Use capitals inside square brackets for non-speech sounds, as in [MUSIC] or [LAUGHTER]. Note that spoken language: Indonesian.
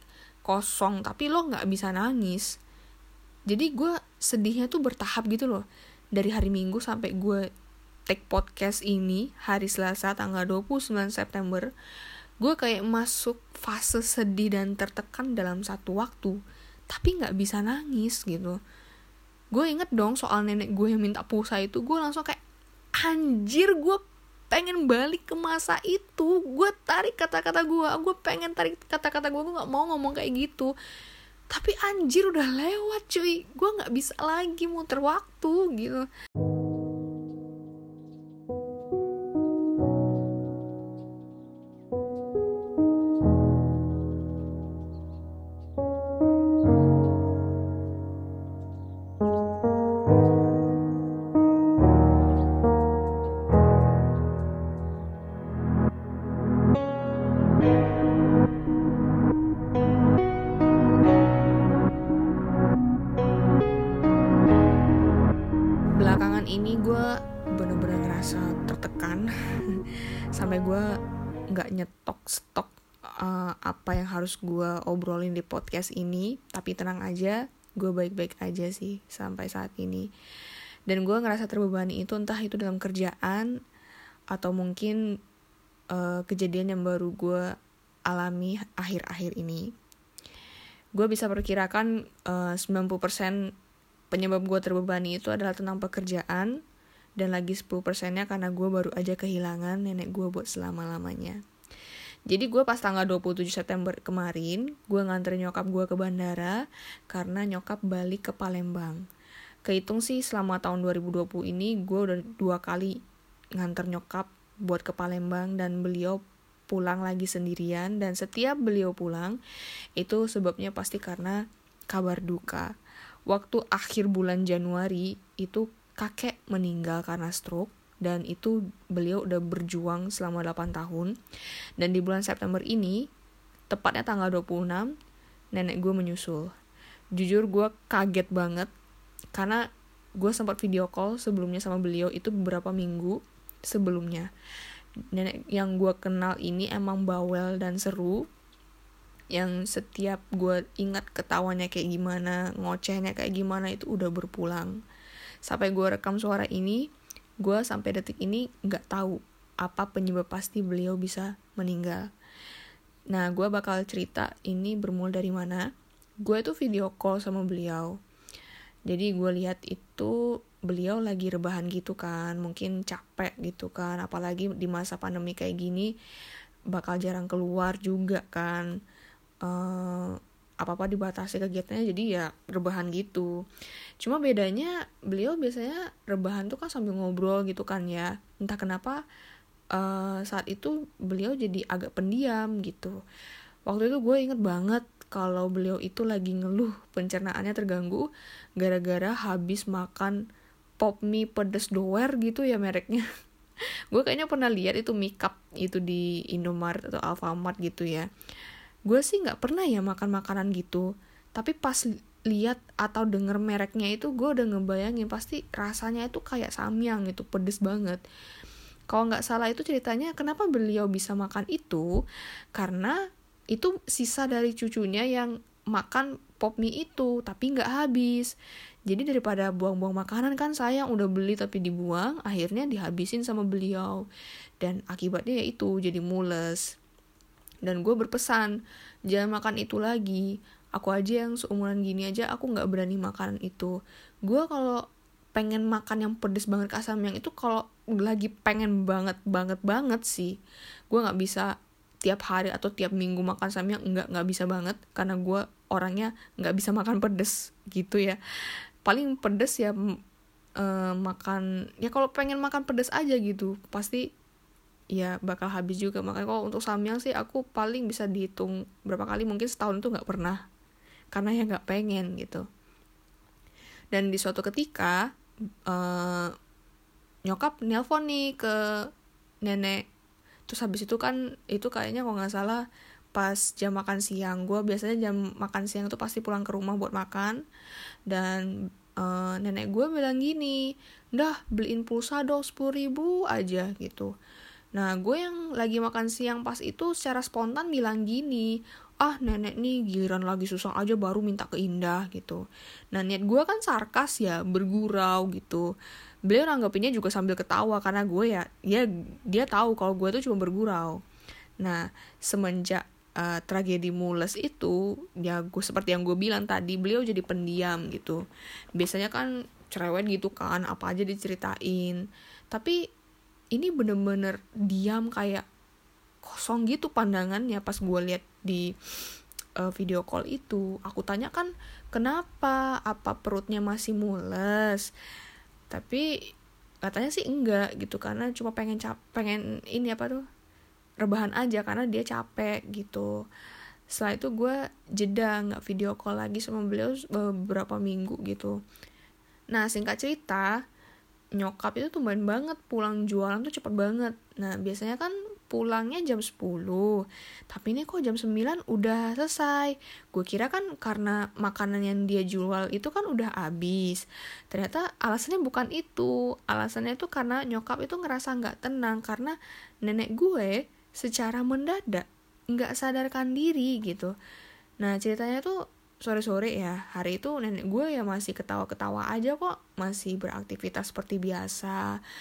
kosong tapi lo nggak bisa nangis? Jadi gue sedihnya tuh bertahap gitu loh. Dari hari minggu sampai gue take podcast ini hari selasa tanggal 29 September gue kayak masuk fase sedih dan tertekan dalam satu waktu tapi nggak bisa nangis gitu. Gue inget dong soal nenek gue yang minta pulsa itu gue langsung kayak anjir gue pengen balik ke masa itu. Gue tarik kata-kata gue gue pengen tarik kata-kata gue gue nggak mau ngomong kayak gitu. Tapi anjir udah lewat cuy. Gue nggak bisa lagi muter waktu gitu sampai gue nggak nyetok stok uh, apa yang harus gue obrolin di podcast ini tapi tenang aja gue baik-baik aja sih sampai saat ini. Dan gue ngerasa terbebani itu entah itu dalam kerjaan atau mungkin uh, kejadian yang baru gue alami akhir-akhir ini. Gue bisa perkirakan uh, 90% penyebab gue terbebani itu adalah tentang pekerjaan dan lagi 10 persennya karena gue baru aja kehilangan nenek gue buat selama-lamanya. Jadi gue pas tanggal 27 September kemarin, gue nganter nyokap gue ke bandara karena nyokap balik ke Palembang. Kehitung sih selama tahun 2020 ini gue udah dua kali nganter nyokap buat ke Palembang dan beliau pulang lagi sendirian dan setiap beliau pulang itu sebabnya pasti karena kabar duka. Waktu akhir bulan Januari itu kakek meninggal karena stroke dan itu beliau udah berjuang selama 8 tahun. Dan di bulan September ini tepatnya tanggal 26 nenek gue menyusul. Jujur gue kaget banget karena gue sempat video call sebelumnya sama beliau itu beberapa minggu sebelumnya. Nenek yang gue kenal ini emang bawel dan seru yang setiap gue ingat ketawanya kayak gimana ngocehnya kayak gimana itu udah berpulang sampai gue rekam suara ini gue sampai detik ini nggak tahu apa penyebab pasti beliau bisa meninggal. Nah gue bakal cerita ini bermula dari mana. Gue itu video call sama beliau. Jadi gue lihat itu beliau lagi rebahan gitu kan mungkin capek gitu kan apalagi di masa pandemi kayak gini bakal jarang keluar juga kan. Uh, apa-apa dibatasi kegiatannya jadi ya rebahan gitu. Cuma bedanya beliau biasanya rebahan tuh kan sambil ngobrol gitu kan ya. Entah kenapa uh, saat itu beliau jadi agak pendiam gitu. Waktu itu gue inget banget kalau beliau itu lagi ngeluh pencernaannya terganggu gara-gara habis makan pop mie pedes doer gitu ya mereknya. [LAUGHS] Gue kayaknya pernah lihat itu makeup itu di Indomaret atau Alfamart gitu ya gue sih nggak pernah ya makan makanan gitu. Tapi pas lihat atau denger mereknya itu gue udah ngebayangin pasti rasanya itu kayak samyang gitu pedes banget. Kalau nggak salah itu ceritanya kenapa beliau bisa makan itu? Karena itu sisa dari cucunya yang makan pop mie itu tapi nggak habis. Jadi daripada buang-buang makanan kan sayang udah beli tapi dibuang akhirnya dihabisin sama beliau. Dan akibatnya ya itu jadi mules dan gue berpesan jangan makan itu lagi. Aku aja yang seumuran gini aja aku nggak berani makanan itu. Gue kalau pengen makan yang pedes banget asam yang itu kalau lagi pengen banget banget banget sih gue nggak bisa tiap hari atau tiap minggu makan samyang nggak nggak bisa banget karena gue orangnya nggak bisa makan pedes gitu ya. Paling pedes ya uh, makan ya kalau pengen makan pedes aja gitu pasti ya bakal habis juga. Makanya kalau untuk samyang sih aku paling bisa dihitung berapa kali mungkin setahun tuh nggak pernah karena ya nggak pengen gitu. Dan di suatu ketika uh, nyokap nelpon nih ke nenek. Terus habis itu kan itu kayaknya kalau nggak salah pas jam makan siang. Gue biasanya jam makan siang tuh pasti pulang ke rumah buat makan. Dan uh, nenek gue bilang gini dah beliin pulsa dong sepuluh ribu aja gitu Nah, gue yang lagi makan siang pas itu secara spontan bilang gini, ah nenek nih giliran lagi susah aja baru minta ke Indah gitu. Nah, niat gue kan sarkas ya, bergurau gitu. Beliau nanggapinnya juga sambil ketawa karena gue ya, ya dia tahu kalau gue tuh cuma bergurau. Nah, semenjak uh, tragedi Mules itu, ya gue seperti yang gue bilang tadi, beliau jadi pendiam gitu. Biasanya kan cerewet gitu kan, apa aja diceritain. Tapi ini bener-bener diam kayak kosong gitu pandangannya pas gue lihat di uh, video call itu. Aku tanya kan kenapa? Apa perutnya masih mules? Tapi katanya sih enggak gitu karena cuma pengen cap pengen ini apa tuh rebahan aja karena dia capek gitu. Setelah itu gue jeda nggak video call lagi sama beliau beberapa minggu gitu. Nah singkat cerita nyokap itu tuh main banget pulang jualan tuh cepet banget. Nah biasanya kan pulangnya jam 10 tapi ini kok jam 9 udah selesai. Gue kira kan karena makanan yang dia jual itu kan udah habis. Ternyata alasannya bukan itu. Alasannya itu karena nyokap itu ngerasa nggak tenang karena nenek gue secara mendadak nggak sadarkan diri gitu. Nah ceritanya tuh sore-sore ya hari itu nenek gue ya masih ketawa-ketawa aja kok masih beraktivitas seperti biasa.